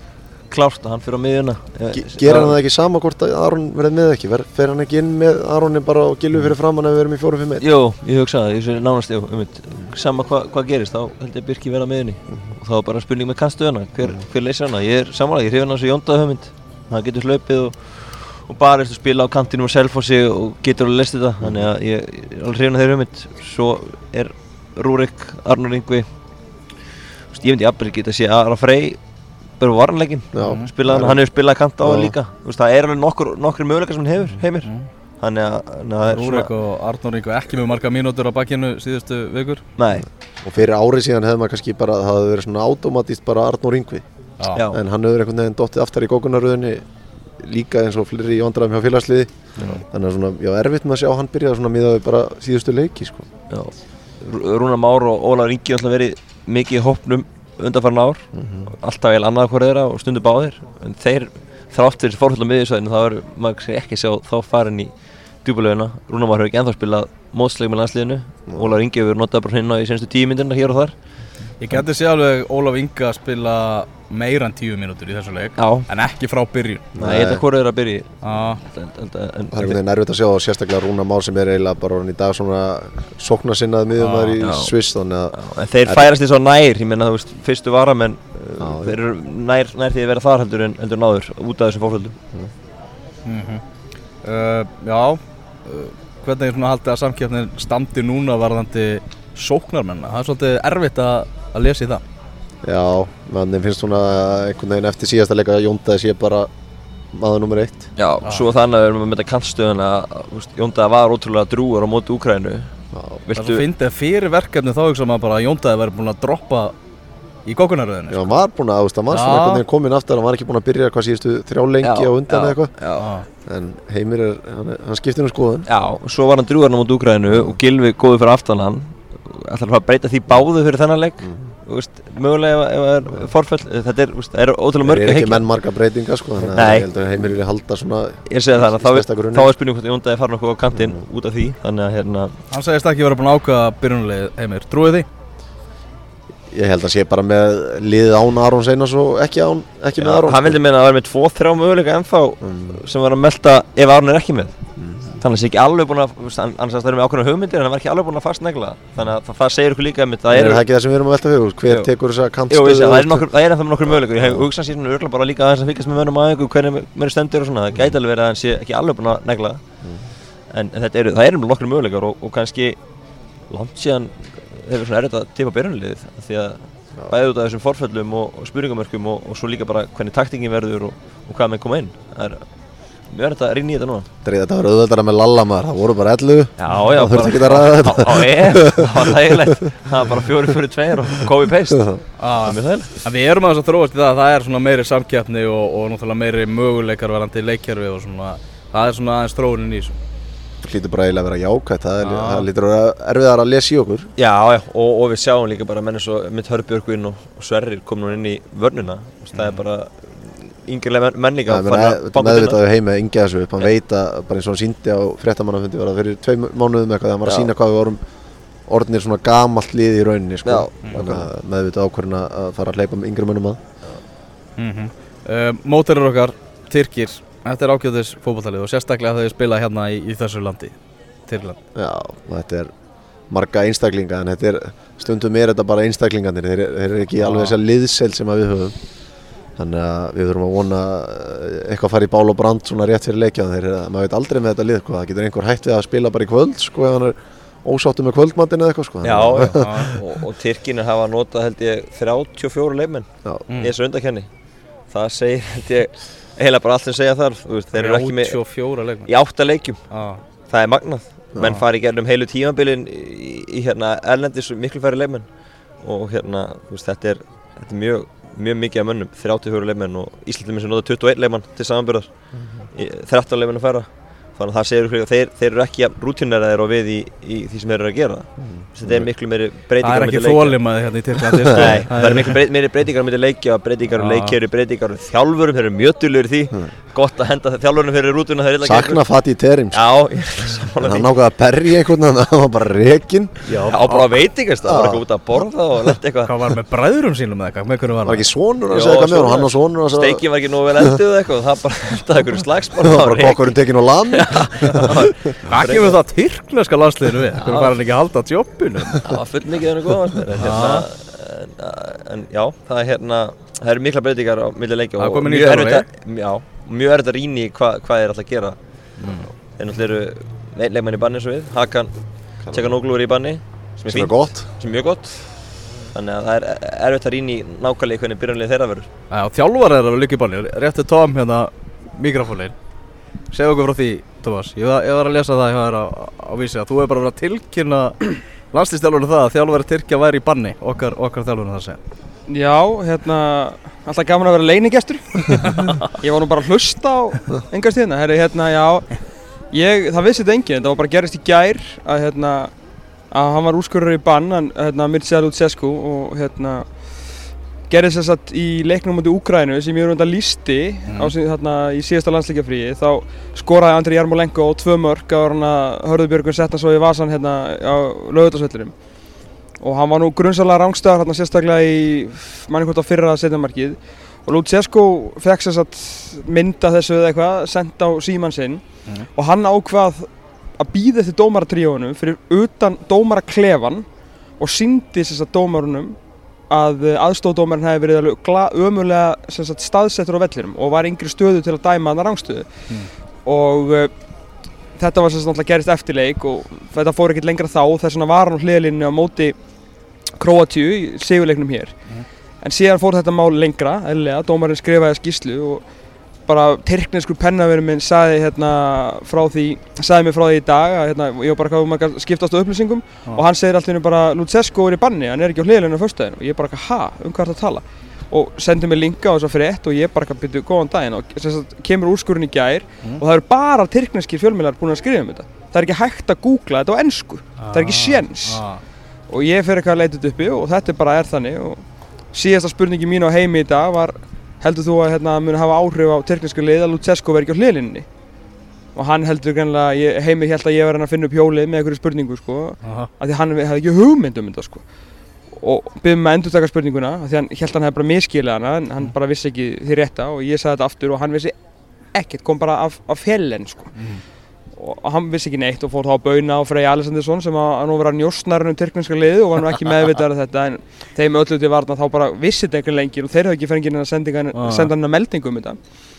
klárt að hann fyrir á miðjuna. Ge Gerir hann það ekki sama hvort að Aron verði með ekki? Ver, fer hann ekki inn með Aroni bara og Gilvi fyrir framann ef við erum í 4-5-1? Jú, ég hugsa það, ég sé nánast, jú, um sama hvað hva gerist, þá held ég að Birki verða með henni og þá er bara spurning með kannstuðuna, hver, hver leysir hana, ég er samanlega, ég hrifin hans og Jóndaði hugmynd, hann getur hlaupið og, og eftir að spila á kantinum og selfossi og getur alveg lest þetta, þannig að ég ég er alveg hrifin að þeirra hugmynd, svo er Rúrik, Arnur Yngvi, ég myndi jafnvel geta að sé Ara Frey, bara varnleikin, Já, spilað hann, hann hefur spilað kant á Já. líka, veist, það er alveg nokkur, nokkur möguleikar sem hann hefur, heimir, þannig að, það Rúrik og Arnór Ingo ekki með marga mínútur á bakkinu síðustu vikur. Nei, Og fyrir árið síðan hefði maður kannski bara, það hefði verið svona automatist bara Arnór Yngvi Já. En hann hefur einhvern veginn dottið aftar í gókunaröðinni líka eins og fleiri í vandræðum hjá félagsliði Þannig að svona, já, erfitt með að sjá hann byrja svona miðað við bara síðustu leiki sko. Já, Rú- Rúnar Már og Ólaður Ingi alltaf verið mikið í hópnum undanfarn ár. Alltaf vel annað hver þeirra og stundu báðir. En þeir þrátt fyrir fórhald á miðjusvæðinu þá er maður sér ekki sjá þá farin í djúbuleguna Rúnar Már hefur ekki ennþá spilað mótsleik með landsliðinu. Ólaður Ingi hefur notað bara hinn á í senstu tíu myndina hér og þar. Ég geti sé alveg Ólaf Inga að spila meira en tíu mínútur í þessu leik Já, en ekki frá byrjun. Nei, ég held að hvort þeirra að byrja í- Já, en, en, en, Það er einhvern veginn erfitt að sjá og sérstaklega Rúna Már sem er eiginlega bara orðinn í dag svona sóknarsinnað miðjumæður í Já. Sviss þannig að Já, en þeir færast því svo nær, ég meina þú veist, fyrstu varamenn uh, Já, þeir eru nær, nær því að vera þar heldur en heldur náður út af þessum fórhaldum uh, já uh, hvernig er svona haldið að samkeppnin standi núna varðandi sóknarmenna það er svolítið erfitt að, að lesa í það Já, mann finnst svona einhvern veginn eftir síðasta leika að Jóndaði sé bara maður nummer eitt. Já, svo þannig að við erum með þetta kantstöðuna að Jóndaða var ótrúlega drúur á móti Úkrænu Það viltu, svo fyndið að fyrir verkefni þá maður bara að Jóndaði væri búin að droppa í gókunaröðinu Já, hann var búin að, þú veist, hann var svona einhvern veginn komin aftur, hann var ekki búin að byrja hvað síðustu þrjá lengi Já, á undan eða eitthvað. já, En Heimir er, hann, hann skiptir um skoðun. Já, svo var hann drúgarna mot Úgrænu og Gilvi góði fyrir aftan hann. Ætlar að breyta því báðu fyrir þennan leik. Þú veist, mögulega ef, ef það er forfell þetta er, þú veist, það er ótrúlega Það mörg er að ekki menn marga breytinga, sko Þannig að Nei. ég held að Heimir vilja halda svona ég segi það, þá, er- þá er spurning hvort Jóndaði fara nokkuð á kantinn út af því þannig að hérna, Hann segist ekki vera búin að ákvaða byrjunulegi heimir. Trúið því? Ég held að sé bara með liðið án Arons Einars og ekki, án, ekki með já, Arons. hann vildi meina að vera með tvo, þrjá möguleika ennþá Mm. sem var að melta ef Arn er ekki með þannig að það sé ekki alveg búin að sagðist að það eru með ákveðna hugmyndir en hann var ekki alveg búin að fast negla þannig að það, það segir ykkur líka einmitt, Það það er það ekki það sem við erum að velta fyrir Hver Jú. tekur þessa kantstöðu það er, og- nokkur, það er ennþá með nokkur möguleikur, ég hef hugsað sér svona örgulega bara líka að fylgjast með mönnum aðeins hvernig mér stendur og svona, það gæti alveg verið að hann sé ekki alveg búin að negla. En, en þetta eru, það eru nokkur möguleikar og, og kannski langt síðan hefur svona erfitt að tipa byrjunliðið því að bæði út af þessum forföllum og, og spurningamörkum og, og svo líka bara hvernig taktingin verður og, og hvað með koma inn. Það er mjög erfitt að rýna í þetta núna. Dreif, Þetta var auðveldara með Lalla maður, það voru bara 11 Já, já, Það þurfti ekki að ræða þetta. Á, EM, það var þægilegt. Það var bara fjóri fyrir tveir og copy paste Það Ah, var mjög þægilegt. við erum aðeins að þróast í það að það er svona meiri samkeppni og, og náttúrulega meiri möguleikar varandi leikkerfi og svona. Það er svona aðeins þróunin í þessu. Lítur bara eiginlega að vera jákvæmt Það, er, það lítur að vera erfiðar að lesa í okkur. Já, já, og, og við sjáum líka bara menn eins og mitt Hörbjörgvin og, og Sverrir kom nú inn í vörnuna Það er bara yngirlega menn, menn líka Það farin að er banka inn á- meðvitaðu heimi að yngja þessu upp. Hann veit að bara eins og hann síndi á fréttamannafundi var það fyrir tvei mánuðum eitthvað þegar hann var að sína hvað við vorum orðnir svona gamalt lið í rauninni sko. Að meðvitað ákvörðin að fara að hleypa með yngri mönnum að. Mm -hmm. uh, Móterir okkar, Tyrkir Þetta er ágjöðis fótballtalið og sérstaklega þið spila hérna í, í þessu landi Tyrkland. Já, þetta er marga einstaklinga en þetta er, stundum er þetta bara einstaklingarnir þeir, þeir eru ekki alveg þessa liðsel sem við höfum þannig að við þurfum að vona eh, eitthvað að fara í bál og brand svona rétt fyrir leikja þeir, maður veit aldrei með þetta lið sko. það getur einhver hætt við að spila bara í kvöld sko, ef hann er ósáttu með kvöldmandinu eða eitthvað sko. Já, og, og Tyrkinir hafa notað held ég 34 leikmenn já. Mm. í þessu undakenni Það segir held ég eiginlega bara allt sem segja þar Þeir eru ekki með 34 leikmenn í átta leikjum ah. Það er magnað Menn fari í gerðum heilu tímabilin í, í hérna erlendis miklu færri leikmenn og hérna, veist, þetta er, þetta er mjög, mjög mikið af mönnum 34 leikmenn og Íslandið sem nota 21 leikmann til samanbyrðar Mhm. 13 leikmenn að færa þannig að það segir ykkur þeir, þeir eru ekki rútineraðir og við í, í því sem þeir eru að gera. Þetta er miklu meiri Það breytingar er á milli ekki þólimaði hérna í Tyrklandi sko. Það er miklu meiri breytingar með leikja, breytingar um Já. leikjari, breytingar um þjálfurum, þeir eru mjög dullur í því. Gott að henda þjálfurum fyrir rútuna sakna Fatih Terim sko. Er hann því. nákvæði að berja einhvern veginn hann var bara Já, á bara veitingast, það var eitthvað út að borða Hvað var með bræðurum sínum var var ekki svonur að segja að það það Hvað kemur það tyrkneska landsliðinu við? Hvernig var hann ekki að halda jobbinu? Það var full mikið henni góða en, hérna, en, en já, það er hérna það eru mikla breytingar á milli leikja Það er og mjög erfitt að- að rýna í hva, hvað þeir alltaf að gera. Mm. þeir náttúrulega eru le- leikmenn í banni eins og við Hakan, Tjekanoglu er í banni sem er er gott. sem er mjög gott. Þannig að það er erfitt að rýna í nákvæmlega hvernig byrjunlega þeirra verður. Já, þjálfar er að líka í banni. Réttu Tom hérna mikrofónin Segðu okkur frá því, Thomas Ég var, ég var að lesa það hjá þér á, á vísi að þú hefur bara verið að tilkynna landslýstjálfurinn það að þjálfari Tyrkja væri í banni okkar, okkar þjálfurinn það segja Já, hérna, alltaf gaman að vera leinigestur Ég var nú bara að hlusta á engast hérna, hérna, já ég, Það vissi þetta enginn, þetta var bara gerist í gær að, hérna, að hann var úrskurður í bann, hérna, Mircea Lutsescu og, hérna gerðist þess að í leiknum mútið Úgrænu sem ég er undan lísti á, sí- þarna, í síðasta landsleikjafríi þá skoraði Andri Jarmolenko á tvö mörg á að Hörðubjörgun setta svo í vasan hérna á lögutasvöllurum og hann var nú grunnsalega rángstöðar hérna sérstaklega í manni hvort á fyrra setjamarkið og Lutsescu fekk sér satt mynda þessu eða eitthvað sendt á síman sinn. Mhm. og hann ákvað að býða eftir dómaratríónu fyrir utan dómaraklefan og síndi sér satt dómarunum að aðstóðdómarinn hefði verið sem sagt, staðsettur á vellinum og var yngri stöðu til að dæma hann að rángstöðu Mm. og uh, þetta var náttúrulega gerist eftir leik og þetta fór ekkert lengra þá þess vegna var hann hliðlinni á móti Króatíu í sigurleiknum hér Mhm. en síðan fór þetta mál lengra eðlilega, dómarinn skrifaði skýslu og bara tyrkneskur pennaverið minn sagði hérna frá því, sagði mér frá því í dag að hérna, ég var bara hvað um að skiptast á upplýsingum Já. og hann segir alltaf henni bara Lutsesco er í banni, hann er ekki á hliðilegna á föstudaginn. Og ég bara ha, um hvað er það að tala? Og sendi mér linka á þess að frétt og ég bara byrju góðan daginn. Og sagt, kemur úrskurinn í gær Mm. og það eru bara tyrkneskir fjölmiðlar búin að skrifa um þetta. Það er ekki hægt að googla þetta á ennsku það er ekki séns. Ah. og ég fer eitthvað að leita þetta uppi og þetta bara er þannig. Og síðasta spurningi mín á heimi í dag var heldur þú að hérna, muni hafa áhrif á tyrkneska lið að Lutsesco verði ekki á hliðlinni? Og hann heldur greinlega, ég, heimi held að ég hann að finna upp hjólið með einhverju spurningu sko. Aha. af því hann hefði ekki hugmynd um þetta sko. Og byrðum með að endur taka spurninguna því hann held hann hefði bara miskilið hana en hann bara vissi ekki því rétta og ég sagði þetta aftur og hann vissi ekkert, kom bara af, af fjellen sko og hann vissi ekki neitt og fór þá að bauna á Frey Alessandinsson sem að nú vera njósnarinn um tyrkneska liðu og var nú ekki meðvitaður af þetta. En þeim öllu til varna þá bara vissi þetta einhvern lengir og þeir hafði ekki fengið sendinga Ah. senda hennar meldingu um þetta.